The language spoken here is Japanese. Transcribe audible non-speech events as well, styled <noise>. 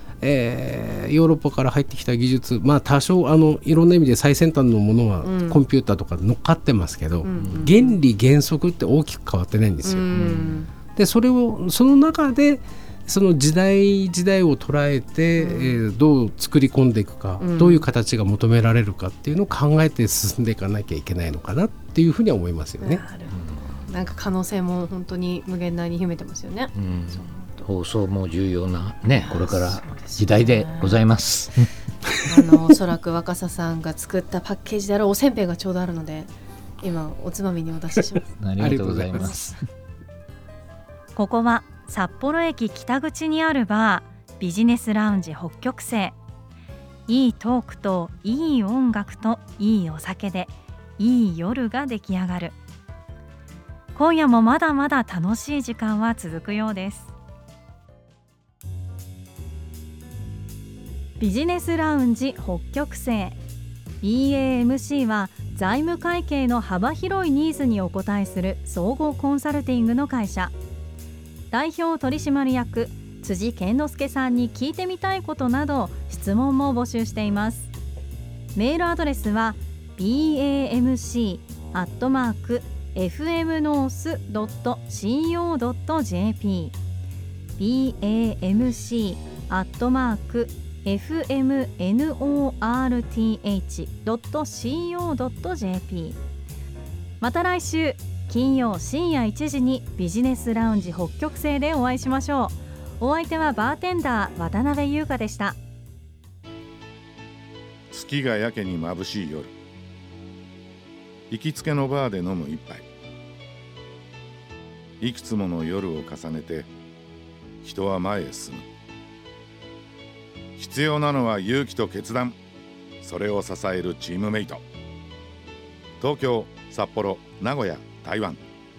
えーヨーロッパから入ってきた技術まあ多少あのいろんな意味で最先端のものはうんコンピューターとか乗っかってますけど、うん原理原則って大きく変わってないんですよ、うんでそれをその中でその時代時代を捉えて、うんえーどう作り込んでいくか、うんどういう形が求められるかっていうのを考えて進んでいかなきゃいけないのかなっていうふうには思いますよね。なるほどなんか可能性も本当に無限大に秘めてますよね。うんそう放送も重要なねこれからそうですね時代でございます。あのおそらく若狭さんが作ったパッケージであるおせんべいがちょうどあるので今おつまみにお出しします。 <laughs> ありがとうございありがとうございまます。ここは札幌駅北口にあるバービジネスラウンジ北極星いいトークといい音楽といいお酒でいい夜が出来上がる今夜もまだまだ楽しい時間は続くようですビジネスラウンジ北極星 BAMC は財務会計の幅広いニーズにお応えする総合コンサルティングの会社代表取締役辻健之介さんに聞いてみたいことなど質問も募集していますメールアドレスは bamc アットマーク fmnorth.co.jp bamc アットマーク fmnorth.co.jp また来週金曜深夜1時にビジネスラウンジ北極星でお会いしましょうお相手はバーテンダー渡辺優香でした月がやけに眩しい夜行きつけのバーで飲む一杯いくつもの夜を重ねて人は前へ進む必要なのは勇気と決断それを支えるチームメイト東京札幌名古屋台湾